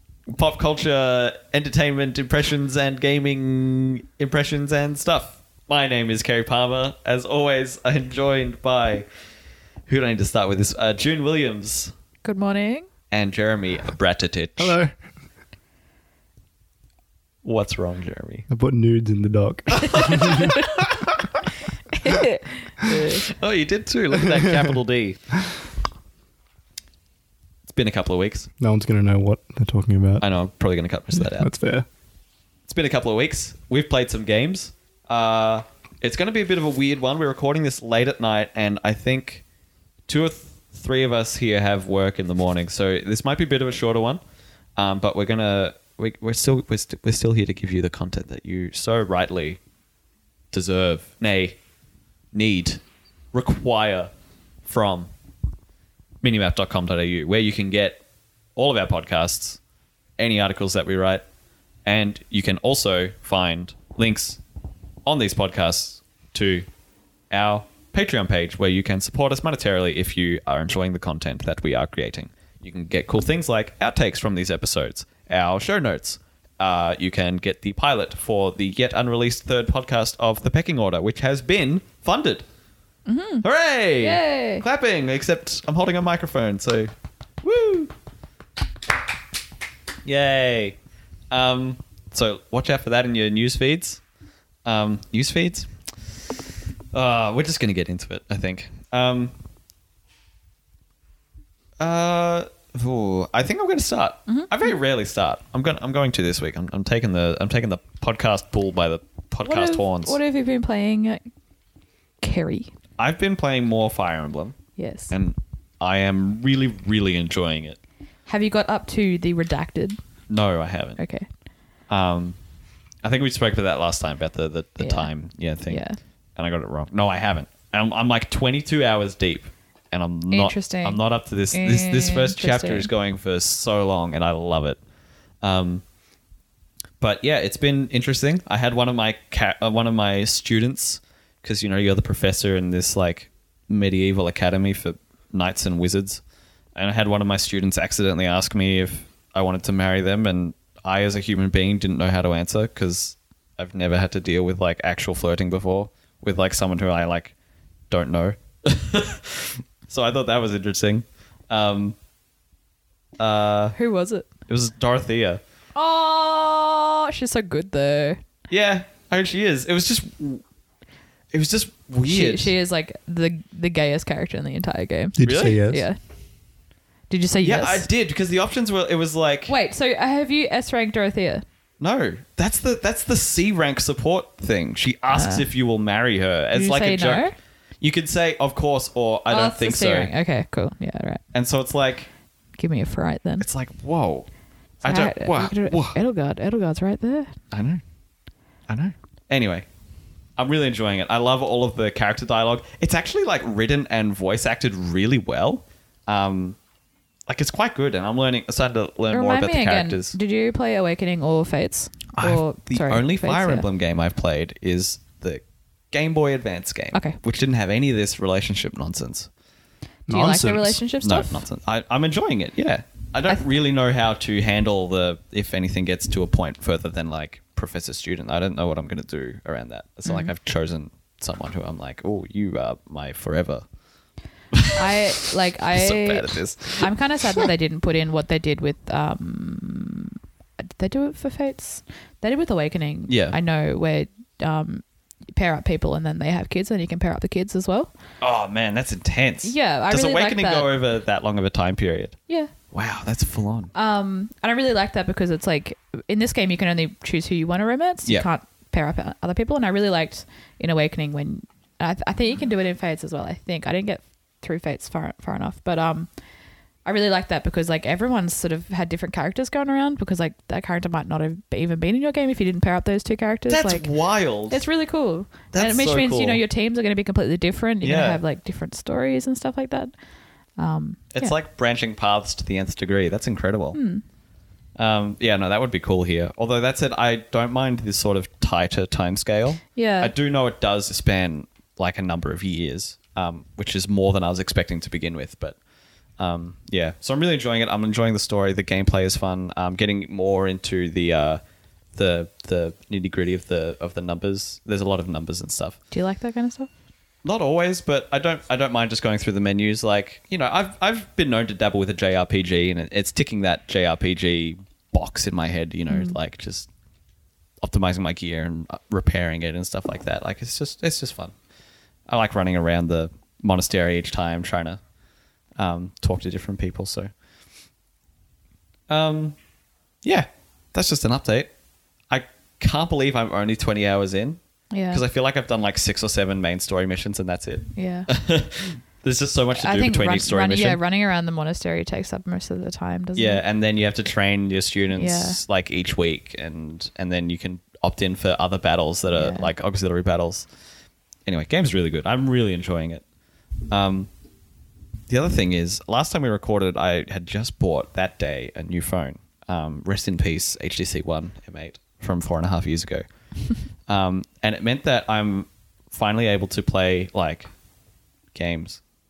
pop culture, entertainment impressions, and gaming impressions and stuff. My name is Kerry Palmer. As always, I'm joined by who do I need to start with this? Uh, June Williams Good morning. and Jeremy Bratatich. Hello. What's wrong, Jeremy? I put nudes in the dock. Oh, you did too. Look at that capital D. It's been a couple of weeks. no one's going to know what they're talking about. I know I'm probably going to cut most of that out. That's fair. it's been a couple of weeks. We've played some games. Uh, it's going to be a bit of a weird one. We're recording this late at night, and I think two or th- three of us here have work in the morning, so this might be a bit of a shorter one. Um, but we're gonna we, we're still we're, st- we're still here to give you the content that you so rightly deserve, nay, need, require from minimap.com.au, where you can get all of our podcasts, any articles that we write, and you can also find links on these podcasts to our Patreon page, where you can support us monetarily if you are enjoying the content that we are creating. You can get cool things like outtakes from these episodes, our show notes. Uh, you can get the pilot for the yet unreleased third podcast of The Pecking Order, which has been funded. Hooray! Yay. Clapping, except I'm holding a microphone, so woo! Yay! Um, so watch out for that in your news feeds. Um, news feeds? Uh, we're just going to get into it, I think. Um, uh, ooh, I think I'm going to start. Mm-hmm. I very rarely start. I'm going. I'm going to this week. I'm, I'm taking the. I'm taking the podcast bull by the podcast What have, horns. what have you been playing, uh, Kerry? I've been playing more Fire Emblem, Yes. and I am really, really enjoying it. have you got up to the redacted? No, I haven't. Okay. Um, I think we spoke about that last time about the the, the Yeah. time yeah thing. Yeah. And I got it wrong. No, I haven't. I'm, I'm like 22 hours deep, and I'm not. Interesting. I'm not up to this. This this first chapter is Interesting. going for so long, and I love it. Um, but yeah, it's been interesting. I had one of my ca- uh, one of my students because you know you're the professor in this like medieval academy for knights and wizards, and I had one of my students accidentally ask me if I wanted to marry them, and I, as a human being, didn't know how to answer because I've never had to deal with like actual flirting before with like someone who I like don't know. so I thought that was interesting. Um, uh, Who was it? it was Dorothea. Oh, she's so good though. Yeah, I mean, she is. It was just, it was just She, weird. she is like the the gayest character in the entire game. Did Really? you say yes? Yeah. Did you say yeah, yes? I did because the options were. It was like, Wait, so uh, have you S ranked Dorothea? no, that's the that's the C rank support thing. She asks Ah. if you will marry her. It's you like say a joke. no? You could say of course or I Oh, don't that's the think C so. rank. Okay, cool. Yeah, all right. And so it's like Give me a fright then. it's like whoa, I don't. Alright, Whoa, you could do- whoa. Edelgard. Edelgard's right there. I know. I know. Anyway, I'm really enjoying it. I love all of the character dialogue. It's actually like written and voice acted really well. Um, like it's quite good, and I'm learning. I started to learn more Remind about me the again, characters. Did you play Awakening or Fates? I've- Or- the sorry, only Fates, Fire yeah. Emblem game I've played is the Game Boy Advance game, Okay. which didn't have any of this relationship nonsense. Do you like the Nonsense. relationship No, stuff? nonsense. I, I'm enjoying it. Yeah, I don't I- really know how to handle the if anything gets to a point further than like professor student. I don't know what I'm going to do around that. It's not Mm-hmm. like I've chosen someone who I'm like, oh, you are my forever. I like I. I'm so bad at this. I'm kind of sad that they didn't put in what they did with um. Did they do it for Fates? They did with Awakening. Yeah. I know where um you pair up people and then they have kids and you can pair up the kids as well. Oh man, that's intense. Yeah, I Does really like awakening that. go over that long of a time period? Yeah. Wow, that's full on. Um, and I really like that because it's like in this game you can only choose who you want to romance. Yeah. You can't pair up other people. And I really liked in Awakening when and I, th- I think you can do it in Fates as well. I think I didn't get through Fates far far enough, but um, I really liked that because like everyone's sort of had different characters going around because like that character might not have even been in your game if you didn't pair up those two characters. that's like wild. it's really cool. That's and which so means cool. you know your teams are going to be completely different. You're going Yeah. to have like different stories and stuff like that. It's Yeah. Hmm. like branching paths to the nth degree. That's incredible. Um, yeah, no, that would be cool here. Although that said, I don't mind this sort of tighter timescale. Yeah. I do know it does span like a number of years. um, which is more than I was expecting to begin with. But um, yeah, so I'm really enjoying it. I'm enjoying the story. The gameplay is fun. I'm getting more into the uh, the the nitty gritty of the of the numbers. There's a lot of numbers and stuff. Do you like that kind of stuff? Not always, but I don't I don't mind just going through the menus. Like you know, I've I've been known to dabble with a JRPG, and it, it's ticking that JRPG box in my head. You know, like just optimizing my gear and uh, repairing it and stuff like that. Like it's just it's just fun. I like running around the monastery each time, trying to um, talk to different people. So, um, yeah, that's just an update. I can't believe I'm only 20 hours in Yeah. because I feel like I've done like six or seven main story missions and that's it. yeah. There's just so much to do between run- each story run- mission. yeah, running around the monastery takes up most of the time, doesn't Yeah, it? and then you have to train your students Yeah. like each week, and and then you can opt in for other battles that are Yeah. like auxiliary battles. Anyway, game's really good. I'm really enjoying it. Um, the other thing is, last time we recorded, I had just bought that day a new phone. Um, rest in peace, HTC One M8 from four and a half years ago. um, and it meant that I'm finally able to play like games